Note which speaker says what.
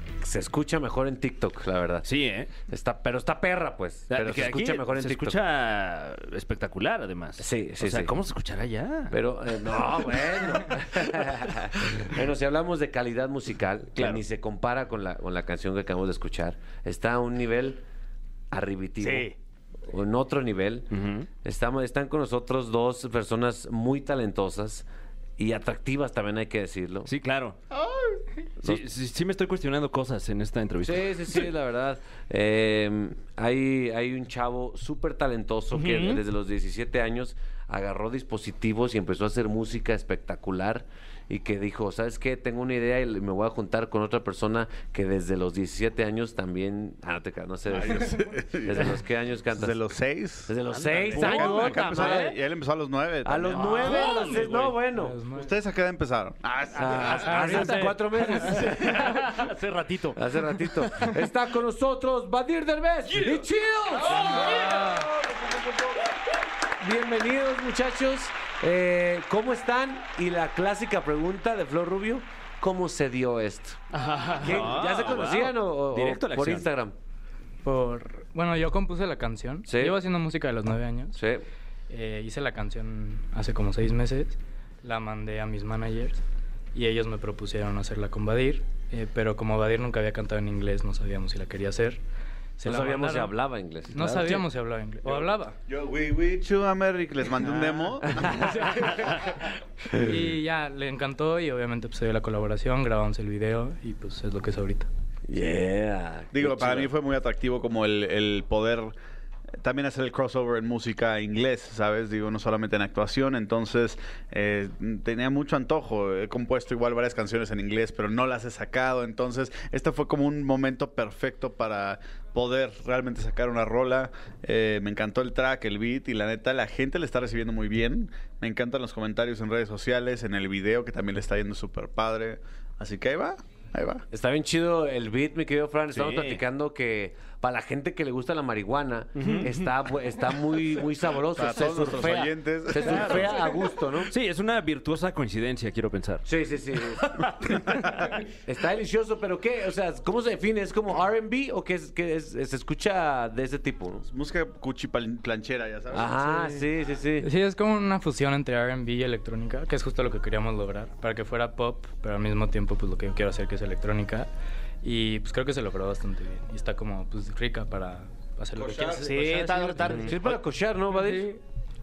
Speaker 1: Se escucha mejor en TikTok, la verdad.
Speaker 2: Sí, ¿eh?
Speaker 1: Está, pero está perra, pues. Pero
Speaker 2: Que
Speaker 1: se
Speaker 2: aquí
Speaker 1: escucha mejor en
Speaker 2: Se
Speaker 1: TikTok.
Speaker 2: escucha espectacular, además.
Speaker 1: Sí, sí,
Speaker 2: O sea,
Speaker 1: sí.
Speaker 2: ¿cómo se escuchará ya?
Speaker 1: Pero, eh, no, bueno. bueno, si hablamos de calidad musical,
Speaker 2: Claro.
Speaker 1: que ni se compara con la, con la canción que acabamos de escuchar, está a un nivel arribitivo.
Speaker 3: Sí.
Speaker 1: En otro nivel.
Speaker 2: Ujú.
Speaker 1: Estamos, están con nosotros dos personas muy talentosas y atractivas, también hay que decirlo.
Speaker 2: Sí, claro. Sí, sí, sí me estoy cuestionando cosas en esta entrevista.
Speaker 1: Sí, sí, sí, la verdad. Eh, hay, hay un chavo súper talentoso que desde los 17 años agarró dispositivos y empezó a hacer música espectacular y que dijo, ¿sabes qué? Tengo una idea y le- me voy a juntar con otra persona que desde los 17 años también... Ah, no, te creas, no sé. Desde, desde los qué años cantas?
Speaker 4: Desde los seis.
Speaker 1: Desde los
Speaker 4: Ándale.
Speaker 1: 6
Speaker 4: Acá-
Speaker 1: años.
Speaker 4: acá
Speaker 1: puta
Speaker 4: empezó a-
Speaker 1: madre.
Speaker 4: y él empezó a los nueve.
Speaker 1: A los
Speaker 4: también.
Speaker 1: 9, a los 6, no, bueno.
Speaker 4: ¿Ustedes a qué edad empezaron? Ah, sí.
Speaker 1: Ah, Hace hace cuatro meses.
Speaker 3: Hace ratito.
Speaker 1: Hace ratito. Está con nosotros Badir Derbez y Chills. Bienvenidos, muchachos. Eh, ¿Cómo están? Y la clásica pregunta de Flor Rubio: ¿Cómo se dio esto? ¿Quién- ¿Ya se conocían o- o, o
Speaker 2: Directo a la
Speaker 1: por
Speaker 2: acción.
Speaker 1: Instagram?
Speaker 5: Por... Bueno, yo compuse la canción.
Speaker 1: Sí.
Speaker 5: Llevo haciendo música de los nueve años.
Speaker 1: Sí.
Speaker 5: Eh, hice la canción hace como seis meses. La mandé a mis managers y ellos me propusieron hacerla con Badir. Eh, pero como Badir nunca había cantado en inglés, no sabíamos si la quería hacer. Se
Speaker 1: no
Speaker 5: la
Speaker 1: sabíamos si
Speaker 5: mandaron.
Speaker 1: hablaba inglés.
Speaker 5: No sabíamos si hablaba inglés. O hablaba.
Speaker 4: Yo, we, we, chu, America. Les mandé un demo.
Speaker 5: Y ya, le encantó y obviamente pues, se dio la colaboración, grabamos el video y pues es lo que es ahorita.
Speaker 1: Yeah.
Speaker 4: Digo, para mí fue muy atractivo como el, el poder también hacer el crossover en música e inglés, ¿sabes? Digo, no solamente en actuación, entonces eh, tenía mucho antojo. He compuesto igual varias canciones en inglés, pero no las he sacado, entonces este fue como un momento perfecto para poder realmente sacar una rola. Eh, me encantó el track, el beat y la neta la gente le está recibiendo muy bien. Me encantan los comentarios en redes sociales, en el video que también le está yendo súper padre. Así que ahí va, ahí va.
Speaker 1: Está bien chido el beat, mi querido Fran. Estamos
Speaker 2: Sí.
Speaker 1: platicando que para la gente que le gusta la marihuana, está, bu- está muy, muy sabroso.
Speaker 4: Para
Speaker 1: se
Speaker 4: todos nuestros
Speaker 1: surfea.
Speaker 4: oyentes.
Speaker 1: Se surfea a gusto, ¿no?
Speaker 2: Sí, es una virtuosa coincidencia, quiero pensar.
Speaker 1: Sí, sí, sí. está delicioso, pero ¿qué? O sea, ¿cómo se define? ¿Es como RB o qué es, qué es- se escucha de ese tipo? ¿no?
Speaker 4: Música cuchi pal- planchera, ya sabes.
Speaker 1: Ajá, sí, sí, sí.
Speaker 5: Sí, es como una fusión entre R&B y electrónica, que es justo lo que queríamos lograr, para que fuera pop, pero al mismo tiempo pues lo que yo quiero hacer que es electrónica y pues creo que se logró bastante bien y está como pues rica para hacer lo que quieras.
Speaker 3: Pues, Sí, está tarde.
Speaker 1: Sí, es para cochear, ¿no, Badir?